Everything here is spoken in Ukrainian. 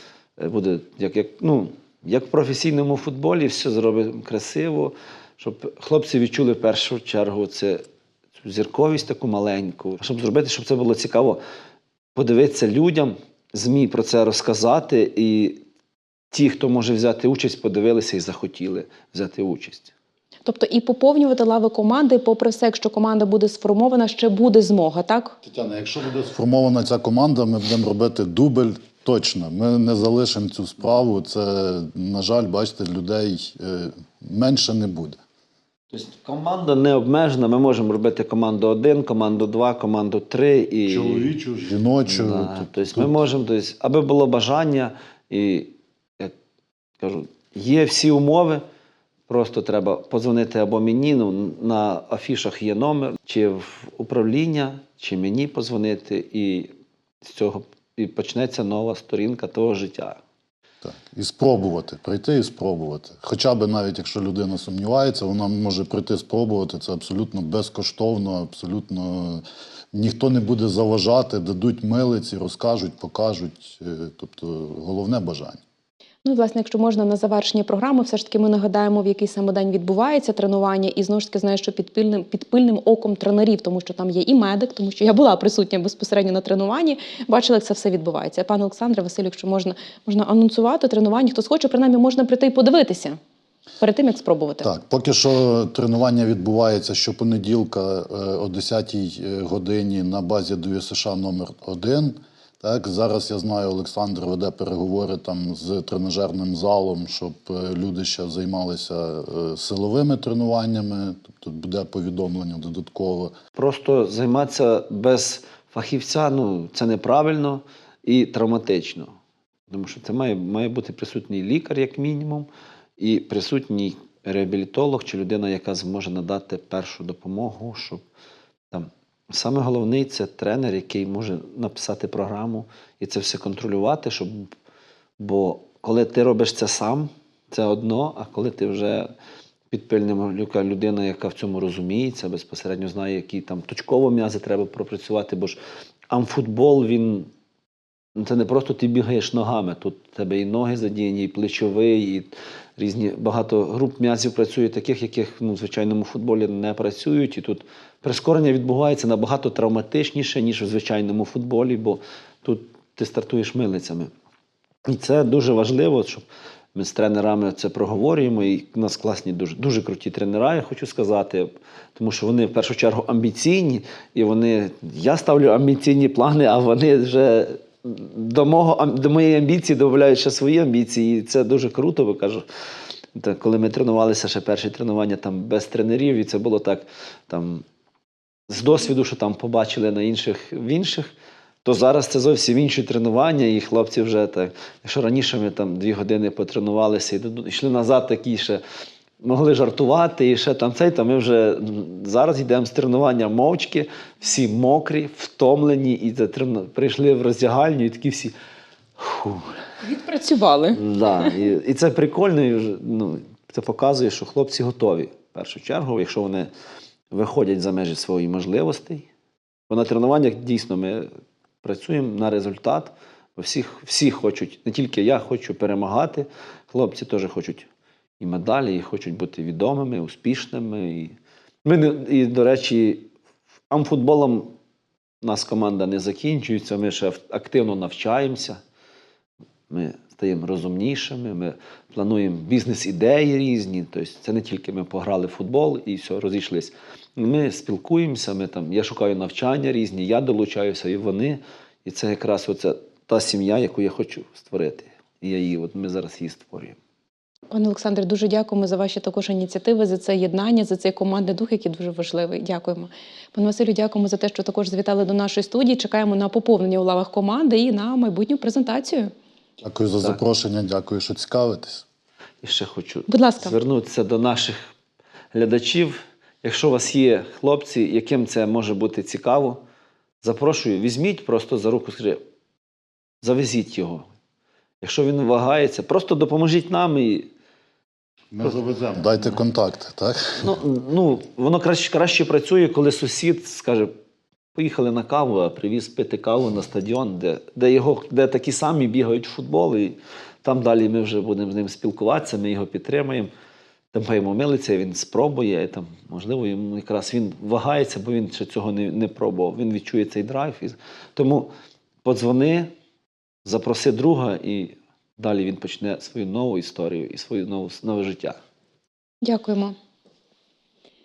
е, буде як, як, ну, як в професійному футболі, все зробимо красиво, щоб хлопці відчули в першу чергу це цю зірковість таку маленьку, щоб зробити, щоб це було цікаво подивитися людям, ЗМІ про це розказати, і ті, хто може взяти участь, подивилися і захотіли взяти участь. Тобто і поповнювати лави команди, попри все, якщо команда буде сформована, ще буде змога, так? Тетяна, якщо буде сформована ця команда, ми будемо робити дубль точно. Ми не залишимо цю справу. Це, на жаль, бачите, людей е, менше не буде. Тобто команда не обмежена. Ми можемо робити команду 1, команду 2, команду 3 і Чоловічу, жіночу. Да, тобто тут ми можемо, тобто, аби було бажання, і як кажу, є всі умови. Просто треба подзвонити або мені. Ну, на афішах є номер, чи в управління, чи мені подзвонити, і з цього і почнеться нова сторінка того життя. Так. І спробувати, прийти і спробувати. Хоча б навіть якщо людина сумнівається, вона може прийти спробувати. Це абсолютно безкоштовно, абсолютно ніхто не буде заважати, дадуть милиці, розкажуть, покажуть. Е, Тобто головне бажання. Ну власне, якщо можна на завершення програми, все ж таки ми нагадаємо, в який саме день відбувається тренування, і знову ж таки знаю, що під пильним під пильним оком тренерів, тому що там є і медик, тому що я була присутня безпосередньо на тренуванні, бачила, як це все відбувається. Пане Олександре, Василю, якщо можна, можна анонсувати тренування, хто схоче, принаймні можна прийти і подивитися перед тим, як спробувати. Так, поки що тренування відбувається щопонеділка е, о 10-й годині на базі ДЮСШ номер 1 Так, зараз я знаю, Олександр веде переговори там з тренажерним залом, щоб е, люди ще займалися е, силовими тренуваннями. Тобто буде повідомлення додатково. Просто займатися без фахівця ну, це неправильно і травматично. Тому що це має, має бути присутній лікар, як мінімум, і присутній реабілітолог чи людина, яка зможе надати першу допомогу, щоб. Саме головний це тренер, який може написати програму і це все контролювати, щоб бо коли ти робиш це сам, це одно, а коли ти вже під пильним люка людина, яка в цьому розуміється, безпосередньо знає, які там точково м'язи треба пропрацювати, бо ж амфутбол, він ну, це не просто ти бігаєш ногами. Тут в тебе і ноги задіяні, і плечовий, і різні багато груп м'язів працює, таких, яких ну, в звичайному футболі не працюють. І тут прискорення відбувається набагато травматичніше, ніж в звичайному футболі, бо тут ти стартуєш милицями. І це дуже важливо, щоб ми з тренерами це проговорюємо. І в нас класні, дуже, дуже круті тренера, я хочу сказати, тому що вони в першу чергу амбіційні, і вони, я ставлю амбіційні плани, а вони вже до, мого, до моєї амбіції додають ще свої амбіції. І це дуже круто, бо кажу. Коли ми тренувалися ще перші тренування там без тренерів, і це було так там з досвіду, що там побачили на інших в інших, то зараз це зовсім інші тренування, і хлопці вже так. Якщо раніше ми там дві години потренувалися і йшли назад, такі ще могли жартувати, і ще там цей, то ми вже зараз йдемо з тренування мовчки, всі мокрі, втомлені, і трен- прийшли в роздягальню, і такі всі. Фу. Відпрацювали. Да, і, і це прикольно, і вже, ну, це показує, що хлопці готові в першу чергу, якщо вони виходять за межі своїх можливостей. Бо на тренуваннях дійсно ми працюємо на результат, бо всі, всі хочуть, не тільки я хочу перемагати, хлопці теж хочуть і медалі, і хочуть бути відомими, успішними. І, ми і до речі, амфутболом нас команда не закінчується, ми ще активно навчаємося. Ми стаємо розумнішими, ми плануємо бізнес-ідеї різні. Тобто це не тільки ми пограли в футбол і все, розійшлись. Ми спілкуємося, ми там, я шукаю навчання різні, я долучаюся, і вони. І це якраз оця та сім'я, яку я хочу створити. І я її, от ми зараз її створюємо. Пане Олександре, дуже дякуємо за ваші також ініціативи, за це єднання, за цей командний дух, який дуже важливий. Дякуємо. Пане Василю, дякуємо за те, що також завітали до нашої студії. Чекаємо на поповнення у лавах команди і на майбутню презентацію. Дякую за Так. запрошення, дякую, що цікавитесь. І ще хочу Будь ласка. звернутися до наших глядачів. Якщо у вас є хлопці, яким це може бути цікаво, запрошую, візьміть просто за руку, скажіть, завезіть його. Якщо він вагається, просто допоможіть нам і Ми завеземо. Дайте контакти, так? Ну, ну воно краще, краще працює, коли сусід скаже: поїхали на каву, а привіз пити каву на стадіон, де, де, його, де такі самі бігають в футбол, і там далі ми вже будемо з ним спілкуватися, ми його підтримаємо. Там маємо милиця, він спробує, і там, можливо, йому якраз він вагається, бо він ще цього не, не пробував. Він відчує цей драйв. І... Тому подзвони, запроси друга, і далі він почне свою нову історію і своє нову, нове життя. Дякуємо.